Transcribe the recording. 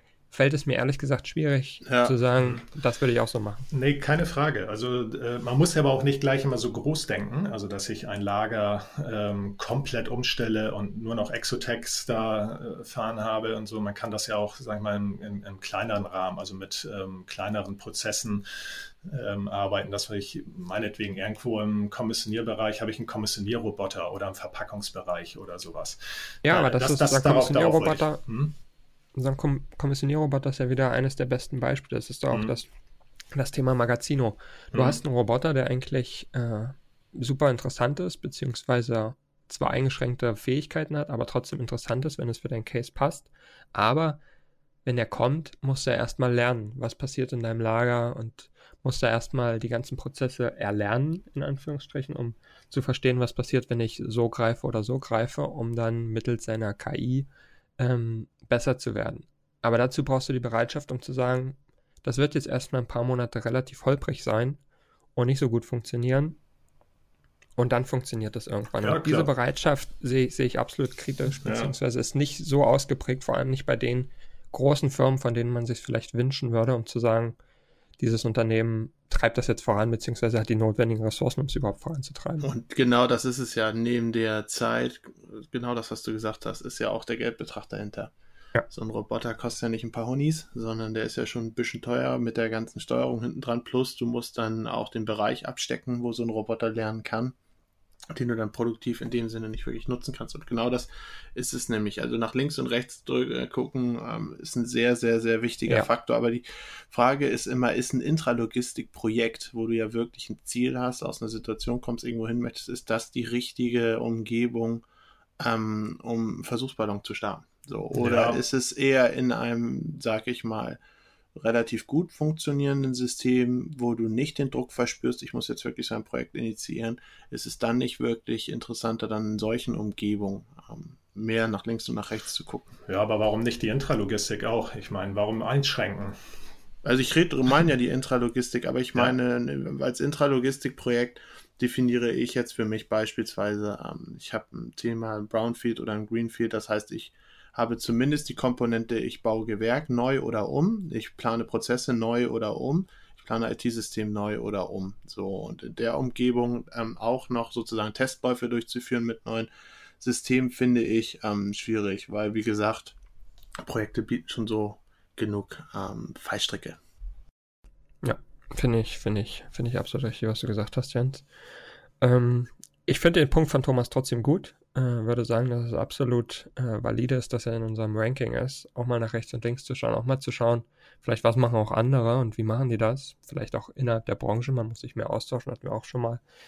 fällt es mir ehrlich gesagt schwierig ja. zu sagen, das würde ich auch so machen. Nee, keine Frage. Also äh, man muss ja aber auch nicht gleich immer so groß denken, also dass ich ein Lager ähm, komplett umstelle und nur noch Exotex da äh, fahren habe und so. Man kann das ja auch, sag ich mal, im, im, im kleineren Rahmen, also mit ähm, kleineren Prozessen ähm, arbeiten, dass ich meinetwegen irgendwo im Kommissionierbereich habe ich einen Kommissionierroboter oder im Verpackungsbereich oder sowas. Ja, aber das, das ist das, der Kommissionierroboter. Hm? Unser Kom Kommissionierroboter ist ja wieder eines der besten Beispiele. Das ist doch auch hm. das, das Thema Magazino. Du hm. hast einen Roboter, der eigentlich äh, super interessant ist, beziehungsweise zwar eingeschränkte Fähigkeiten hat, aber trotzdem interessant ist, wenn es für deinen Case passt. Aber wenn er kommt, musst du erstmal lernen, was passiert in deinem Lager und musst du erstmal die ganzen Prozesse erlernen, in Anführungsstrichen, um zu verstehen, was passiert, wenn ich so greife oder so greife, um dann mittels seiner KI ähm, besser zu werden. Aber dazu brauchst du die Bereitschaft, um zu sagen, das wird jetzt erstmal ein paar Monate relativ holprig sein und nicht so gut funktionieren. Und dann funktioniert das irgendwann. Ja, diese Bereitschaft sehe seh ich absolut kritisch, beziehungsweise ja. ist nicht so ausgeprägt, vor allem nicht bei den großen Firmen, von denen man sich vielleicht wünschen würde, um zu sagen, dieses Unternehmen treibt das jetzt voran, beziehungsweise hat die notwendigen Ressourcen, um es überhaupt voranzutreiben. Und genau das ist es ja neben der Zeit, genau das, was du gesagt hast, ist ja auch der Geldbetrag dahinter. Ja. So ein Roboter kostet ja nicht ein paar Honis, sondern der ist ja schon ein bisschen teuer mit der ganzen Steuerung hinten dran. Plus du musst dann auch den Bereich abstecken, wo so ein Roboter lernen kann den du dann produktiv in dem Sinne nicht wirklich nutzen kannst. Und genau das ist es nämlich. Also nach links und rechts äh, gucken ähm, ist ein sehr, sehr, sehr wichtiger ja. Faktor. Aber die Frage ist immer, ist ein Intralogistik-Projekt, wo du ja wirklich ein Ziel hast, aus einer Situation kommst, irgendwo hin möchtest, ist das die richtige Umgebung, ähm, um Versuchsballon zu starten? So, oder ja. ist es eher in einem, sag ich mal, relativ gut funktionierenden System, wo du nicht den Druck verspürst, ich muss jetzt wirklich so ein Projekt initiieren, ist es dann nicht wirklich interessanter, dann in solchen Umgebungen ähm, mehr nach links und nach rechts zu gucken. Ja, aber warum nicht die Intralogistik auch? Ich meine, warum einschränken? Also ich rede, meine ja die Intralogistik, aber ich meine, ja. als Intralogistikprojekt definiere ich jetzt für mich beispielsweise, ähm, ich habe ein Thema ein Brownfield oder ein Greenfield, das heißt, ich habe zumindest die Komponente, ich baue Gewerk neu oder um, ich plane Prozesse neu oder um, ich plane IT-System neu oder um. So, und in der Umgebung ähm, auch noch sozusagen Testläufe durchzuführen mit neuen Systemen, finde ich ähm, schwierig, weil, wie gesagt, Projekte bieten schon so genug ähm, Fallstricke. Ja, finde ich, finde ich, finde ich absolut richtig, was du gesagt hast, Jens. Ähm, ich finde den Punkt von Thomas trotzdem gut. Äh, würde sagen, dass es absolut äh, valide ist, dass er in unserem Ranking ist. Auch mal nach rechts und links zu schauen, auch mal zu schauen, vielleicht was machen auch andere und wie machen die das. Vielleicht auch innerhalb der Branche, man muss sich mehr austauschen, hatten wir auch schon mal